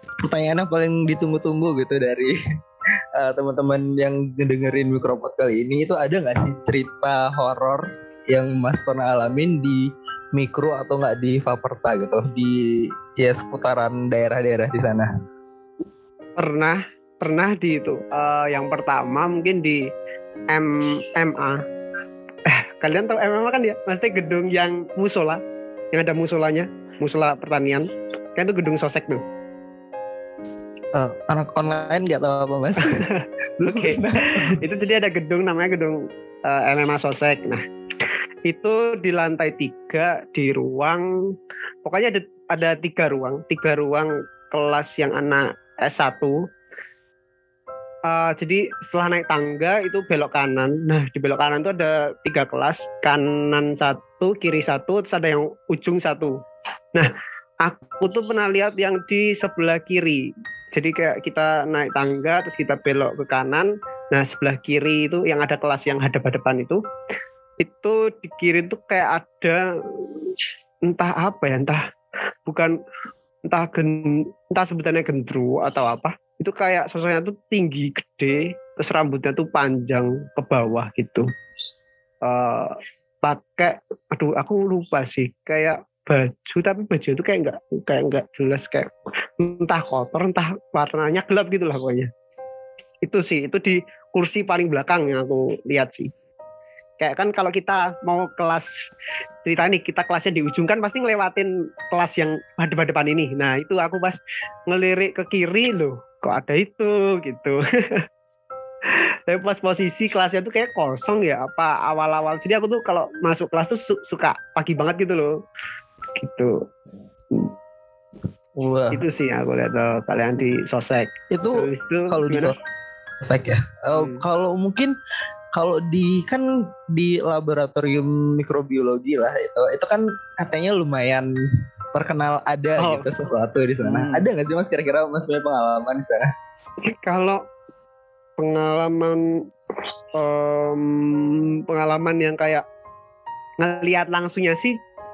pertanyaannya paling ditunggu-tunggu gitu dari uh, teman-teman yang ngedengerin mikropod kali ini itu ada nggak sih cerita horor yang mas pernah alamin di mikro atau nggak di Vaperta gitu di ya seputaran daerah-daerah di sana? Pernah, pernah di itu. Uh, yang pertama mungkin di MMA. Eh, kalian tahu MMA kan ya? Maksudnya gedung yang musola, yang ada musolanya, musola pertanian. Kan itu gedung sosek tuh. Uh, anak online nggak tahu apa mas? Oke, okay. itu jadi ada gedung namanya gedung uh, eh, MMA Sosek. Nah, itu di lantai tiga di ruang pokoknya ada ada tiga ruang tiga ruang kelas yang anak S1 uh, jadi setelah naik tangga itu belok kanan. Nah di belok kanan itu ada tiga kelas kanan satu kiri satu terus ada yang ujung satu. Nah aku tuh pernah lihat yang di sebelah kiri. Jadi kayak kita naik tangga terus kita belok ke kanan. Nah sebelah kiri itu yang ada kelas yang hadap-hadapan itu itu dikirim tuh kayak ada entah apa ya entah bukan entah gen, entah sebutannya gendru atau apa. Itu kayak sosoknya tuh tinggi gede terus rambutnya tuh panjang ke bawah gitu. Uh, pakai aduh aku lupa sih kayak baju tapi baju itu kayak nggak kayak nggak jelas kayak entah kotor entah warnanya gelap gitu lah pokoknya. Itu sih itu di kursi paling belakang yang aku lihat sih kayak kan kalau kita mau kelas cerita nih kita kelasnya di ujung kan pasti ngelewatin kelas yang depan-depan ini. Nah itu aku pas ngelirik ke kiri loh kok ada itu? Gitu. Tapi pas posisi kelasnya tuh kayak kosong ya apa awal-awal. Jadi aku tuh kalau masuk kelas tuh su- suka pagi banget gitu loh. Gitu. Wah, itu sih aku lihat tuh kalian di sosek. Itu itu kalau di sosek ya. Eh, Hmm. Kalau mungkin kalau di kan di laboratorium mikrobiologi lah itu itu kan katanya lumayan terkenal ada Oh. gitu sesuatu di sana. Hmm. Ada nggak sih mas kira-kira mas punya pengalaman di sana? kalau pengalaman em, pengalaman yang kayak ngelihat langsungnya sih